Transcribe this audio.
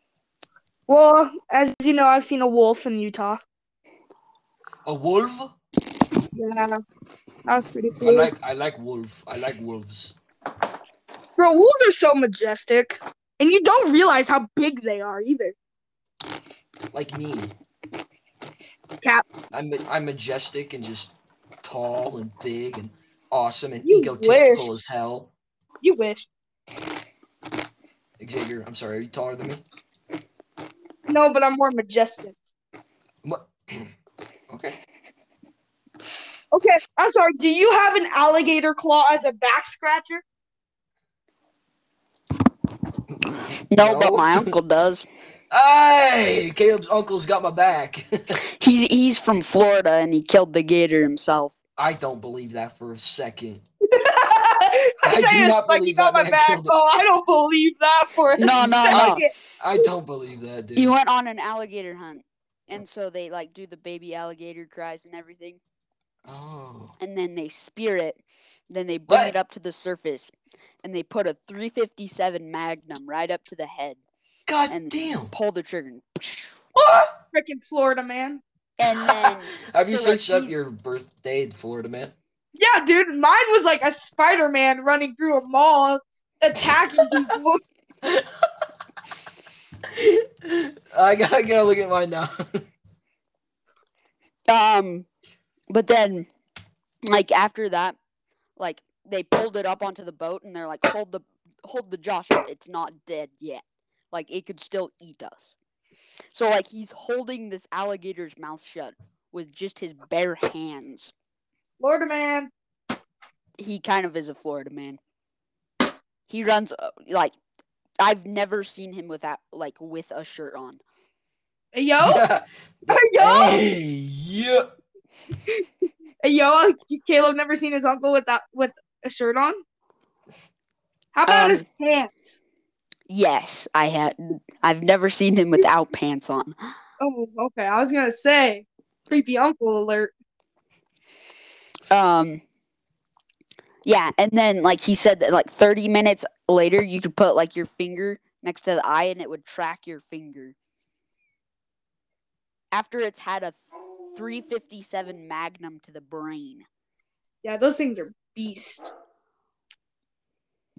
Well, as you know, I've seen a wolf in Utah. A wolf? Yeah, that was pretty I cool. like I like wolf. I like wolves. Bro, wolves are so majestic, and you don't realize how big they are either. Like me. Cap. I'm I'm majestic and just tall and big and awesome and You egotistical wish. as hell. You wish. Xavier, I'm sorry, are you taller than me? No, but I'm more majestic. What? okay. Okay, I'm sorry. Do you have an alligator claw as a back scratcher? No, but No. my uncle does. Hey, Caleb's uncle's got my back. He's he's from Florida and he killed the gator himself. I don't believe that for a second. I, I say do it's not like you believe got that my man back. killed it. Oh, I don't believe that for a No, no, no. second. I don't believe that, dude. He went on an alligator hunt, and so they like do the baby alligator cries and everything. oh. and then they spear it. Then they bring What? it up to the surface, and they put a 357 Magnum right up to the head, God and- damn. pull the trigger, and, What? Freaking Florida man. and then Have you so, like, searched up he's- your birthday in Florida, man? Yeah, dude, mine was like a Spider Man running through a mall, attacking people. I gotta, I gotta look at mine now. um, but then like after that, like they pulled it up onto the boat, and they're like, hold the hold the Joshua, it's not dead yet, like it could still eat us. So like he's holding this alligator's mouth shut with just his bare hands. Florida man. he kind of is a Florida man. He runs uh, like I've never seen him without like with a shirt on. Hey, Yo, Hey, yo! Hey, yeah. Hey, yo, Caleb never seen his uncle with that with a shirt on. How about Um, his pants? Yes, I had. I've never seen him without pants on. Oh, okay. I was gonna say creepy uncle alert. Um. Yeah, and then like he said that like 30 minutes later you could put like your finger next to the eye and it would track your finger. After it's had a 357 magnum to the brain. Yeah, those things are beast.